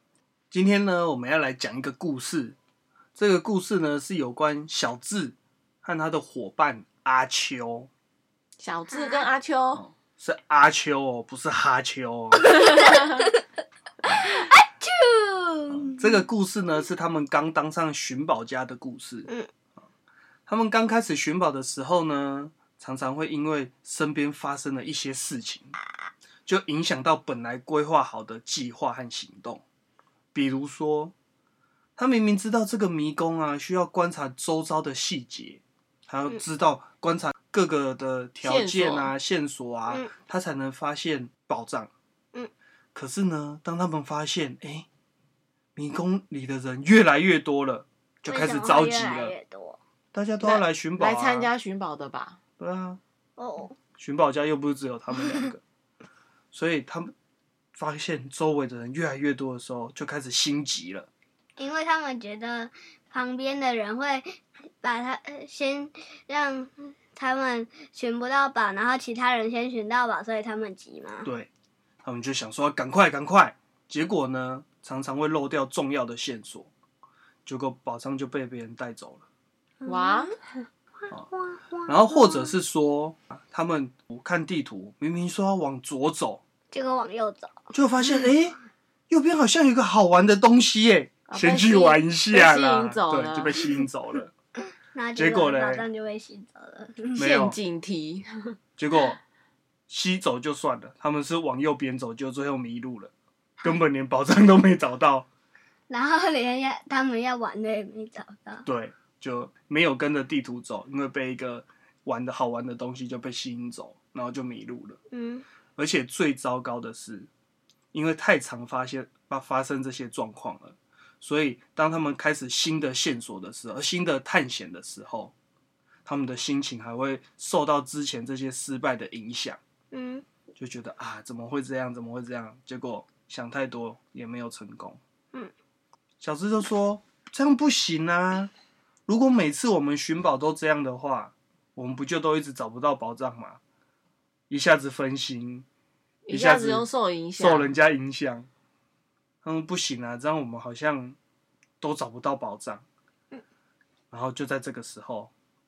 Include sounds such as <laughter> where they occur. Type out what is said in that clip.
今天呢，我们要来讲一个故事。这个故事呢，是有关小智和他的伙伴阿秋，小智啊跟阿秋，是阿秋哦，不是哈秋哦。啾这个故事呢，是他们刚当上寻宝家的故事。嗯他们刚开始寻宝的时候呢，常常会因为身边发生了一些事情，就影响到本来规划好的计划和行动。比如说，他明明知道这个迷宫啊，需要观察周遭的细嗯节，还要知道观察各个的条件啊、线索啊，嗯他才能发现宝藏。嗯，可是呢，当他们发现，哎、迷宫里的人越来越多了，就开始着急为什么会越了来。越多大家都要来寻宝、啊，来参。加寻宝的吧？对啊，哦，寻宝家又不是只有他们两个， <laughs> 所以他们发现周围的人越来越多的时候，就开始心急了。因为他们觉得旁边的人会把他呃先让他们寻不到宝，然后其他人先寻到宝，所以他们急嘛。对，他们就想说赶快赶快，结果呢，常常会漏掉重要的线索，结果宝藏就被别人带走了。嗯哇，然后或者是说，他们看地图，明明说要往左走，结果往右走，就发嗯现哎、诶右边好像有一个好玩的东西耶、啊先被去吸引玩一下被吸啦，引走对，了就被吸引走 <laughs> 了。然后结果嘞宝藏就被吸走了。没有嗯陷阱题，结果西走就算了，他们是往右边走，就最后迷路了，根本连宝藏都没找到。 <laughs> 然后连要他们要玩的也没找到，对，就没有跟着地图走，因为被一个玩的好玩的东西就被吸引走，然后就迷路了。嗯，而且最糟糕的是，因为太常发现发发生这些状况了，所以当他们开始新的线索的时候，新的探险的时候，他们的心情还会受到之前这些失败的影响。嗯，就觉得啊，怎么会这样？怎么会这样？结果想太多也没有成功。嗯，小智就说这样不行啊！如果每次我们寻宝都这样的话，我们不就都一直找不到宝藏吗？一下子分心，一下下子又受影响，受人家影响。嗯，不行啊，这样我们好像都找不到宝藏。嗯然后就在这个时候，